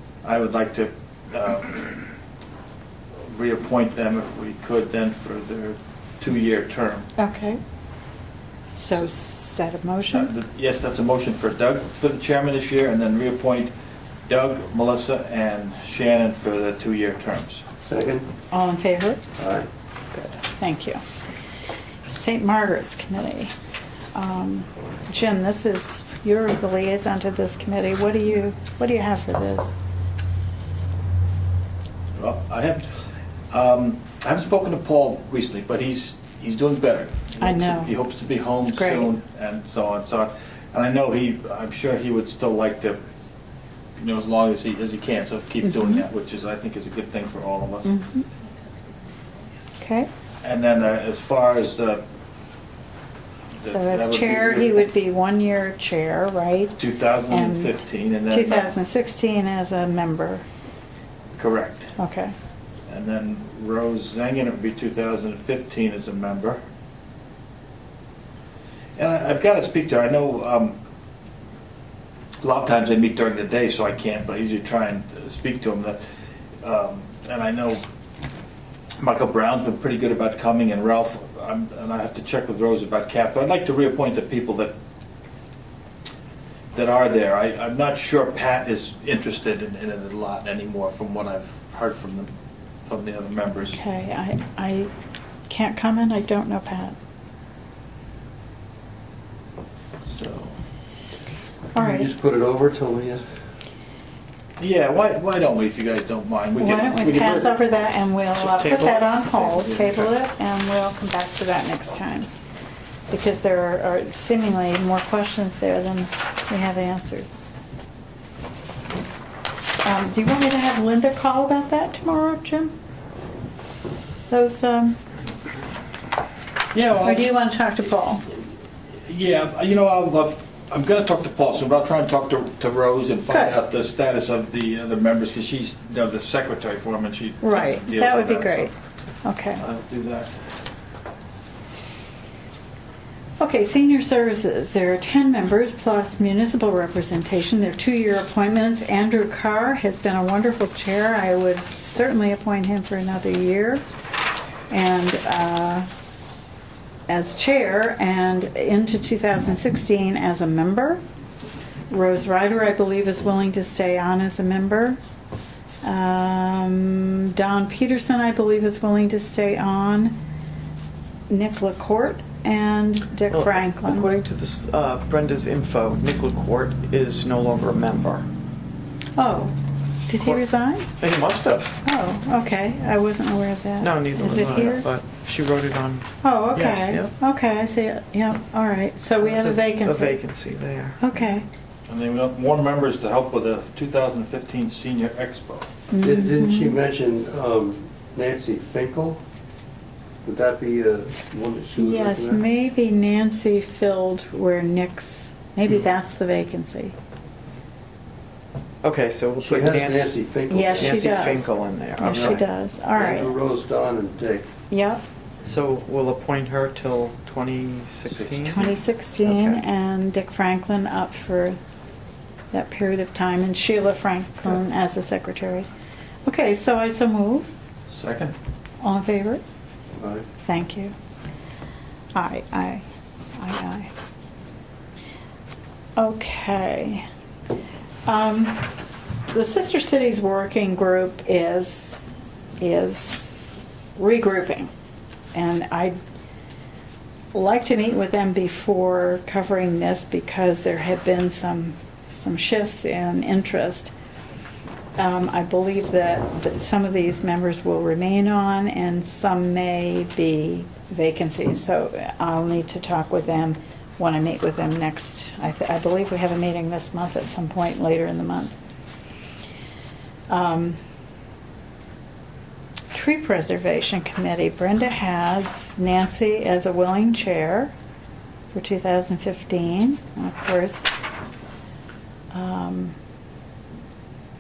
I would like to uh, reappoint them if we could then for their two-year term. Okay. So is that a Uh, motion? th- Yes, that's a motion for Doug, for the chairman this year, and then reappoint Doug, Melissa, and Shannon for the two-year terms. Second? All in favor? Aye. Good, thank you. St. Margaret's Committee. Um, Jim, this is, you're the liaison to this committee. What do you, what do you have for this? Well, I haven't, um, I haven't spoken to Paul recently, but he's, he's doing better. He I hopes- know. He hopes to be home It's great. soon and so on, so, on. and I know he, I'm sure he would still like to, you know, as long as he, as he can, so keep doing Mhm. that, which is, I think is a good thing for all of us. Mhm. Okay, And then uh, as far as, uh. the- so that would as be chair, he would be one-year chair, right? 2015 and then. uh, 2016 as a member. Correct. Okay, And then Rose Zangen would be 2015 as a member. And I- I've got to speak to her, I know um, a lot of times they meet during the day, so I can't, but I usually try and uh, speak to them. That, um, And I know Michael Brown's been pretty good about coming, and Ralph, I'm- and I have to check with Rose about Cap. I'd like to reappoint the people that, that are there. I- I'm not sure Pat is interested in in it a lot anymore, from what I've heard from the, from the other members. okay, I, I can't comment, I don't know Pat. So, All You right, just put it over till we, uh, yeah, why, why don't we, if you guys don't mind? we why can- don't we can- pass over that and we'll uh, Just put table that it? on hold, Yeah, table okay. it, and we'll come back to that next time. Because there are- are seemingly more questions there than we have answers. Um, Do you want me to have Linda call about that tomorrow, Jim? Those, um, Yeah, well, or do you want to talk to Paul? yeah, you know, I'll, uh, I'm gonna talk to Paul soon, but I'll try and talk to, to Rose and find Good. out the status of the other members, because she's, you know, the secretary for him, and she. Right, deals that would with be so great. Okay. I'll do that. Okay, senior services, there are 10 members plus municipal representation. They're two-year appointments. Andrew Carr has been a wonderful chair. I would certainly appoint him for another year. And uh, as chair and into 2016 as a member. Rose Ryder, I believe, is willing to stay on as a member. Um, Don Peterson, I believe, is willing to stay on. Nick LaCourte and Dick Well, Franklin. Oh, According to this, uh, Brenda's info, Nick LaCourte is no longer a member. Oh, did he Court. resign? He must have. Oh, okay, I wasn't aware of that. No, neither Is was it I, here? but she wrote it on. Oh, okay, Yes, okay, I see, it. yeah, all right, so we have a A vacancy. vacancy there. Okay. And then we want more members to help with the 2015 Senior Expo. did- Mm-hmm. didn't she mention um, Nancy Finkel? Would that be uh, one that she would recommend? Yes, maybe Nancy filled where Nick's, maybe Hmm. that's the vacancy. Okay, so we'll She put has Nancy Nancy Finkel. Yes, she Nancy does. Finkel in there. Yes, she Okay. does, all Andrew right, Rose, Mm-hmm. Don, and Dick. yep, So we'll appoint her till 2016? 2016, Okay. and Dick Franklin up for that period of time, and Sheila Franklin as the secretary. Okay, so I so move, Second? all in favor? Aye. Thank you. Aye, aye, aye, aye. Okay. Um, The Sister Cities Working Group is, is regrouping. And I'd like to meet with them before covering this because there have been some, some shifts in interest. Um, I believe that, that some of these members will remain on and some may be vacancies. So I'll need to talk with them when I meet with them next. I, th- I believe we have a meeting this month at some point later in the month. Um, Tree Preservation Committee, Brenda has Nancy as a willing chair for 2015. And of course, um,